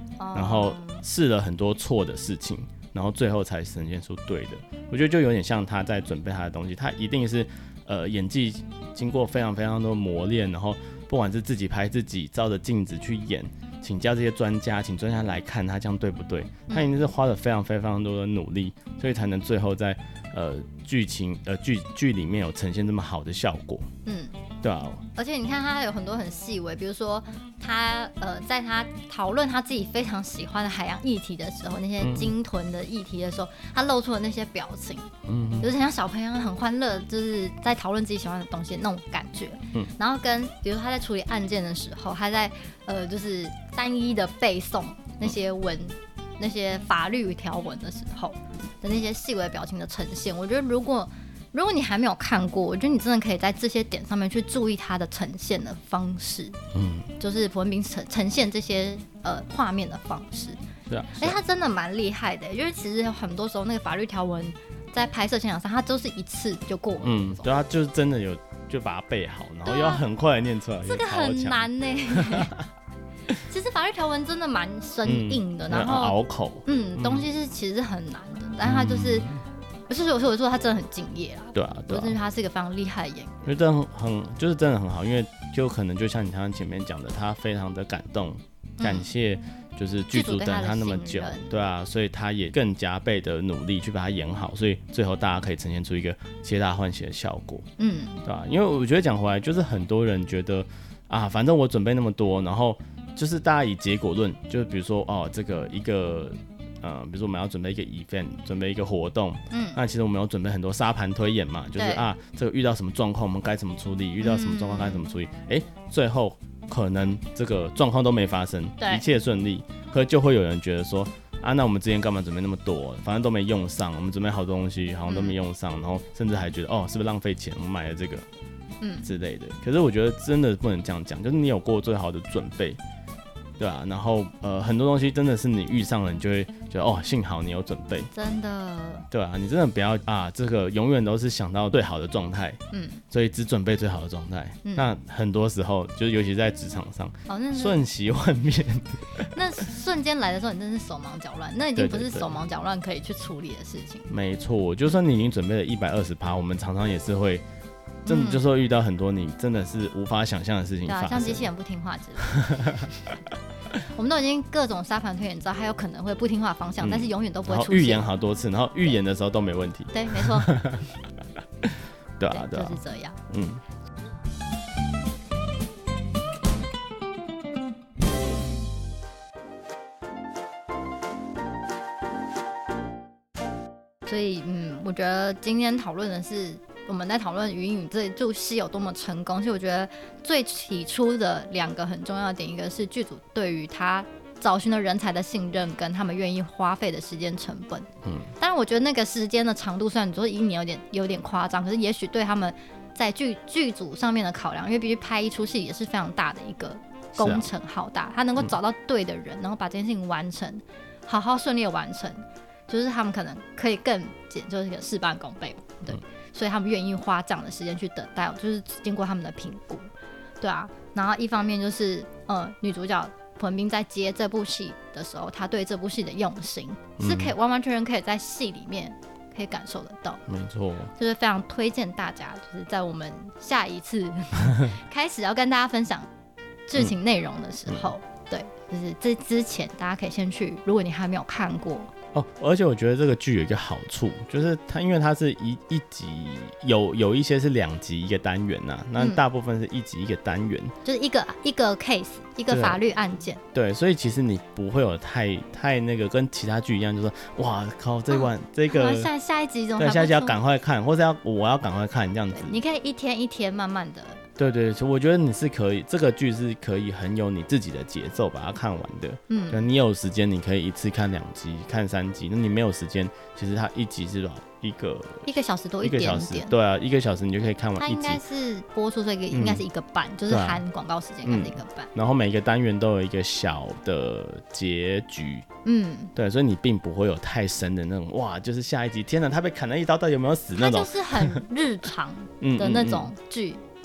哦然后试了很多错的事情，然后最后才呈现出对的。我觉得就有点像他在准备他的东西，他一定是呃演技经过非常非常多磨练，然后不管是自己拍自己，照着镜子去演，请教这些专家，请专家来看他这样对不对，嗯他一定是花了非常非常多的努力，所以才能最后在呃剧情呃剧剧里面有呈现这么好的效果，嗯，对啊，而且你看他有很多很细微，比如说他呃，在他讨论他自己非常喜欢的海洋议题的时候，那些鲸豚的议题的时候，他露出的那些表情，嗯，就是像小朋友很欢乐，就是在讨论自己喜欢的东西那种感觉。嗯，然后跟比如说他在处理案件的时候，他在呃就是单一的背诵那些文、那些法律条文的时候的那些细微表情的呈现，我觉得如果如果你还没有看过，我觉得你真的可以在这些点上面去注意它的呈现的方式，嗯，就是文明呈呈现这些呃画面的方式。对啊，哎、他真的蛮厉害的，因为其实很多时候那个法律条文在拍摄现场上，他都是一次就过了。嗯，对啊，就是真的有就把它背好，然后又要很快的念出来，啊这也个超很强。嗯难呢。 其实法律条文真的蛮生硬的，嗯然那后拗口，嗯，东西是其实很难的，但他就是，不是我说我说他真的很敬业啊，对啊，嗯对我啊真，的他是一个非常厉害的演员。因为真的很很就是真的很好，因为就可能就像你刚刚前面讲的，他非常的感动，感谢就是剧组等他那么嗯剧组对他久的信任，对啊，所以他也更加倍的努力去把它演好，所以最后大家可以呈现出一个皆大欢喜的效果。嗯对啊，因为我觉得讲回来，就是很多人觉得啊，反正我准备那么多，然后就是大家以结果论，就是比如说哦，这个一个呃，比如说我们要准备一个 event，准备一个活动，嗯那其实我们有准备很多沙盘推演嘛，就是对啊，这个遇到什么状况我们该怎么处理，遇到什么状况该怎么处理，嗯诶，最后可能这个状况都没发生，对一切顺利，可就会有人觉得说。啊，那我们之前干嘛准备那么多？反正都没用上，我们准备好多东西，好像都没用上，然后甚至还觉得哦，是不是浪费钱？我们买了这个，嗯之类的。可是我觉得真的不能这样讲，就是你有过最好的准备，对啊，然后呃，很多东西真的是你遇上了，你就会觉得哦，幸好你有准备，真的，对啊，你真的不要啊，这个永远都是想到最好的状态，嗯，所以只准备最好的状态。嗯那很多时候，就是尤其在职场上，哦，那是瞬息万变， 那瞬间来的时候，你真是手忙脚乱，那已经对不是对对手忙脚乱可以去处理的事情。没错。就算你已经准备了一百二十趴，我们常常也是会。真的就是会遇到很多你真的是无法想象的事嗯情对发啊，生，像机器人不听话之类的。 我们都已经各种沙盘推演，知道它有可能会不听话的方向，嗯但是永远都不然会后出预言现。好多次，然后预言的时候都没问题，对，没 错，对啊，对，对就啊是，这样。嗯。所以，嗯，我觉得今天讨论的是我们在讨论云影这部戏有多么成功。其实我觉得最起初的两个很重要的点，一个是剧组对于他找寻的人才的信任，跟他们愿意花费的时间成本。嗯，当然，我觉得那个时间的长度，虽然你说一年有点有点夸张，可是也许对他们在剧剧组上面的考量，因为必须拍一出戏也是非常大的一个工程浩大，他能够找到对的人，然后把这件事情完成，好好顺利的完成，就是他们可能可以更简，就是一个事半功倍，对，所以他们愿意花这样的时间去等待，就是经过他们的评估，对啊，然后一方面就是，呃，女主角文斌在接这部戏的时候，她对这部戏的用心嗯是可以完完全全可以在戏里面可以感受得到，没错，就是非常 推荐大家，就是在我们下一次开始要跟大家分享剧情内容的时候，嗯对，就是这之前大家可以先去，如果你还没有看过，哦，而且我觉得这个剧有一个好处，就是它因为它是一一集有有一些是两集一个单元呐、那嗯大部分是一集一个单元，就是一个一个 case，一个对法律案件，对，所以其实你不会有太太那个跟其他剧一样，就是说哇靠，这晚、这然个后下下一集总对哦还下一不集要出赶快看，或者要我要赶快看这样子对，你可以一天一天慢慢的，对对，所以我觉得你是可以，这个剧是可以很有你自己的节奏把它看完的。嗯对，你有时间你可以一次看两集，看三集。那你没有时间，其实它一集是吧？一个一个小时多一个点小时点，。对啊，一个小时你就可以看它完一应集。该是播出这个，应该是一个半，就是对啊含广告时间，应该是一个半。然后每个单元都有一个小的结局，嗯，对，所以你并不会有太深的那种哇，就是下一集，天哪，他被砍了一刀，到底有没有死它那就种？是很日常 嗯的那种剧，